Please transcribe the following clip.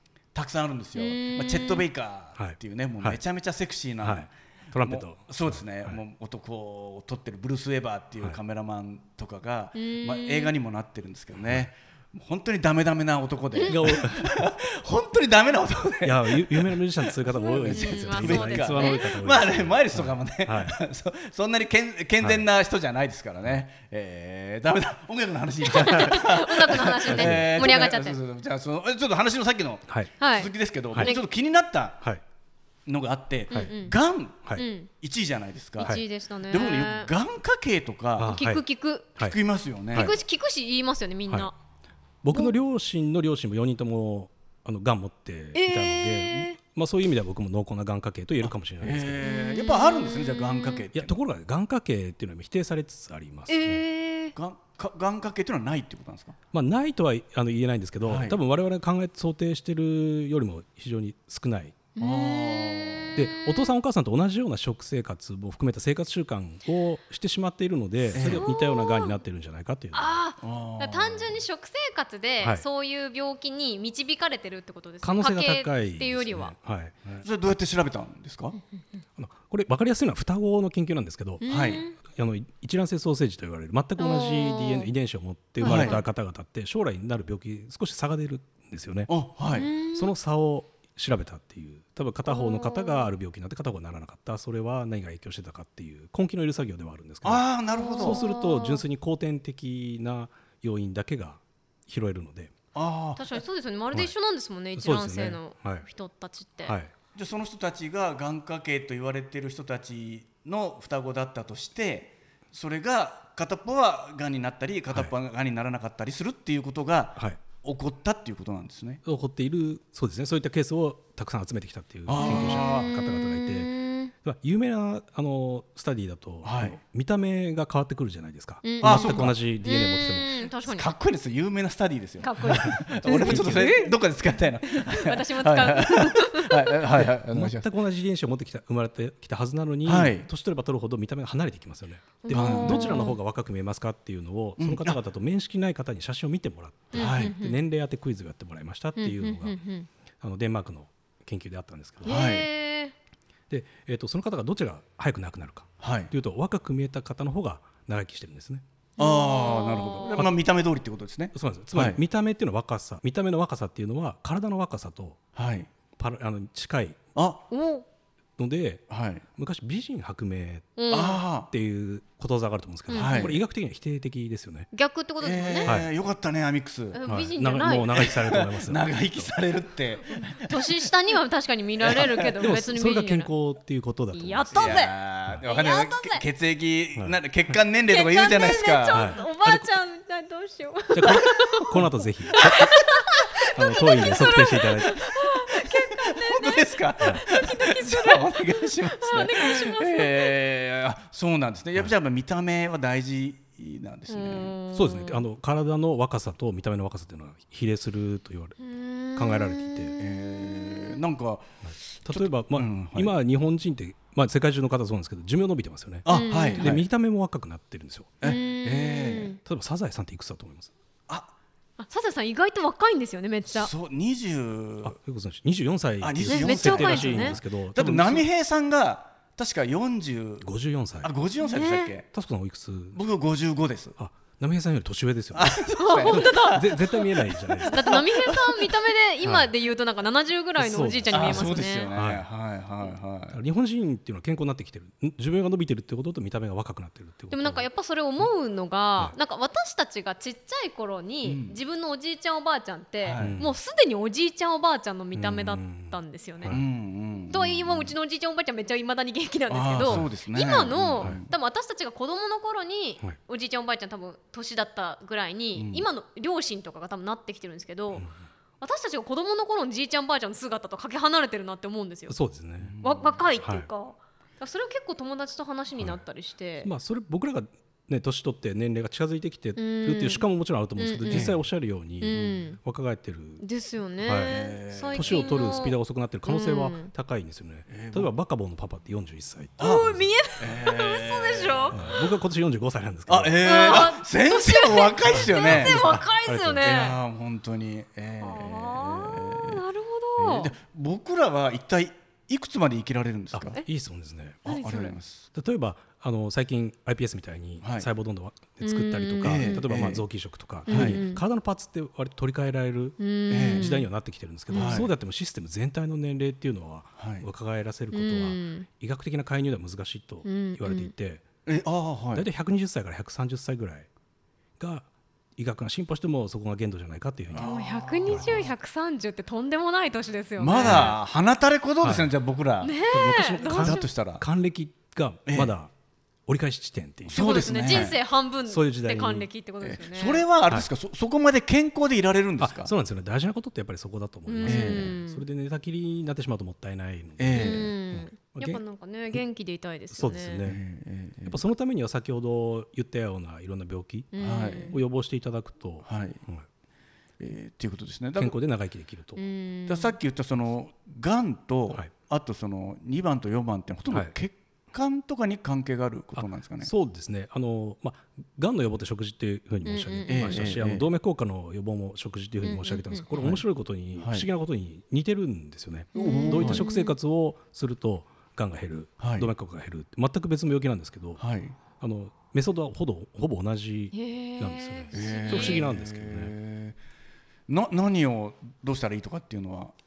たくさんあるんですよ、うーんまあ、チェット・ベイカーっていうね、はいもうめちゃめちゃセクシーな、はいトランペットもうそうですね、はいもう男を撮ってるブルース・ウェバーっていうはいカメラマンとかが、うーんまあ、映画にもなってるんですけどね、もう本当にダメダメな男で が本当にダメな男でいや、ゆ有名なミュージシャンってそういう方も多いですうんよ。まあ逸そうですね話の多い方も多いですまあね、マイルスとかもね、は そそんなに健健全な人じゃないですからね、えー、だめだ、音楽の話に行っ ちゃう音楽の話でねえー盛り上がっちゃってそうそうそうじゃあその、ちょっと話のさっきのはい。はい続きですけど、はいちょっと気になったはい。のがあって、はいがんはうい。ん1位じゃないですか、はい1位でしたねでもね、よくがん家系とかあ聞く聞く、聞はいきますよね。はい聞くし聞くし言いますよねみんな、は僕の両親の両親も4人とも、あの、がん持っていたのえで、まあそういう意味では僕も濃厚ながん家系と言えるかもしれないですけど。えーやっぱあるんですね、じゃあ、がん家系っいてや、ところが、がん家系っていうのは否定されつつありますね。えー、がんかがん家系っていうのはないってことなんですかまあ、ないとはあの言えないんですけど、はい多分我々が考え想定してるよりも非常に少ないあーでお父さんお母さんと同じような食生活も含めた生活習慣をしてしまっているのでそれが似たようながんになってるんじゃないかっていうあああー単純に食生活はでいそういう病気に導かれてるってことですね可能性が家高い系っていうよりは、ですねはい、それどうやって調べたんですか、あのこれ分かりやすいのは双子の研究なんですけど、うんはいあの一卵性ソーセージと言われる全く同おじー DNA 遺伝子を持って生まれた方々って将来になる病気少し差が出るんですよね。あはい、その差を調べたっていう多分片方の方がある病気になって片方がならなかったそれは何が影響してたかっていう根気のいる作業ではあるんですけどああなるほどそうすると純粋に後天的な要因だけが拾えるのでああ確かにそうですよねまるで一緒なんですもんね、い一卵性そうのですねはい人たちって、はいじゃあその人たちが眼科系と言われてる人たちの双子だったとしてそれが片っぽはがんになったり片っぽはがんにならなかったりするっていうことがはい起こったっていうことなんですね。起こっているそうですねそういったケースをたくさん集めてきたっていう研究者の方々がいてうんまあ有名なあのスタディだと、はいあの見た目が変わってくるじゃないですか、うんあ全く同じ DNA 持ってても。うん確かにかっこいいです有名なスタディですよか。っこいい俺もちょっとそ れどっかで使いたいな。私も使う、はいはいはいはいお願いし全ます。く同じ遺伝子を持ってきた生まれてきたはずなのに、はい年取れば取るほど見た目が離れてきますよね。ではいどちらの方が若く見えますかっていうのをその方々と面識ない方に写真を見てもらって、はいで年齢当てクイズをやってもらいましたっていうのが、うんうんうんあのデンマークの研究であったんですけうんど、はいへでえー、とその方がどちらが早く亡くなるかはいと。いうと若く見えた方の方が長生きしてるんですね。ああなるほど。まあ見た目通りってことですね。そうなんですつまはいり見た目っていうのは若さ、見た目の若さっていうのは体の若さとはい。パラあの近いあおお、のではい昔美人白明うん、ああっていうことわざがあると思うんですけど、はいこれ医学的には否定的ですよね。逆ってことですもんね、えーよかったねアミックスえはい美人じゃない もう長生きされると思います。長生きされるって年下には確かに見られるけどでも別そにれ美が人じゃ健ない康っていうことだと思いやまっす。たいぜやーわかんないやったぜ血液はいなんだ血管年齢とか言うじゃないです血か管ねちょっとおばあちゃんみたいどうしようじゃあこの この後 ぜひあの当院で測定していただいて。本当ですかじゃあお願いしますお願いしますえーあそうなんですねやっぱじゃあ見た目は大事なんですねそうですね。あの体の若さと見た目の若さっていうのは比例すると言われ考えられていて、えーなんか例えばまあ、うんはい今日本人ってまあ世界中の方そうなんですけど寿命伸びてますよね。あはいではい見た目も若くなってるんですよ。ええ例えばサザエさんっていくつだと思います。ああサザエさん意外と若いんですよねめっちゃそう20あ、よくご存知。二十四歳あっていう24設めっちゃ定若いらですしよいんねですけど、だって波平さんが確か40五十四歳。あ54歳でしたっけタスクさんおいくつ？僕55ですあ、波平さんより年上ですよ、ね。本当だ ぜ絶対見えないじゃないですか。だって波平さん見た目で今で言うとなんか70ぐらいのおじいちゃんに見えますねあそうですよねははいいはいはい日本人っていうのは健康になってきてる。ん寿命が伸びてるってことと見た目が若くなってるってこと。でもなんかやっぱそれ思うのが、なんか私たちがちっちゃい頃に、自分のおじいちゃんおばあちゃんって、はいもうすでにおじいちゃんおばあちゃんの見た目だったんですよね。うんうんとはいえ今うちのおじいちゃんおばあちゃんめっちゃいまだに元気なんですけあーどそうですね今の、はい多分私たちが子供の頃に、はいおじいちゃんおばあちゃん多分年だったぐらいに、今の両親とかが多分なってきてるんですけど、私たちが子供の頃のじいちゃんおばあちゃんの姿とかけ離れてるなって思うんですよ。そうですね。わ若いっていうか,、それを結構友達と話になったりして、まあそれ僕らがね年取って年齢が近づいてきてるっていう主観ももちろんあると思うんですけど、うん実際おっしゃるように、うん若返ってる。ですよね、はい最年近を取るスピードがが遅くなってる可能性はうん高いんですよね。例えばバカボンのパパって41歳。おい見えない、嘘でしょ、僕は今年45歳なんですけど。あえーあ先生も若いですよね全然若いですよねいやー本当にえーあーなるえほーど、で僕らは一体いくつまで生きられるんですかあいい質問ですね。あありが何とそうごれざいます例えばあの最近 iPS みたいにはい細胞どんどん作ったりとか、うん例えばまえあえ臓器移植とか、はい特に体のパーツって割と取り替えられるええ時代にはなってきてるんですけど、はいそうであってもシステム全体の年齢っていうのははい若返らせることはうん医学的な介入では難しいと言われていてえあーはい大体120歳から130歳ぐらいが医学が進歩してもそこが限度じゃないかっていうふうにもう120130ってとんでもない年ですよねまだ放たれ小僧ですねじゃあ僕ら昔のだとしたら還暦がまだ折り返し地点っていう、そうですね人生半分そういう時代でに還暦ってことですよねそれはあれですかそそこまで健康でいられるんですかあそうなんですよね大事なことってやっぱりそこだと思いますよね、うんそれで寝たきりになってしまうともったいないうので、えんうんやっぱなんかね元気でいたいですそようねですえね、ええやっぱそのためには先ほど言ったようないろんな病気うんはいを予防していただくと、はいうんえーっていうことですねだ健から康で長生きできると、うんだからさっき言ったそのがんと、はいあとその2番と4番ってほとんどはい血管とかに関係があることなんですかね。そうですねあの、まあ、がんの予防って食事っていうふうに申し上げてましたうんうんうんし、ええええあの動脈硬化の予防も食事っていうふうに申し上げたんですけど、これ面白いことに、はい不思議なことに似てるんですよね、うんどういった食生活をするとがんが減る、はい動脈硬化が減る全く別の病気なんですけど、はい。あのメソッドはほぼほぼ同じへーなんですよね。えちょっと不思議なんですけどね。えーな何をどうしたらいいとかっていうのは、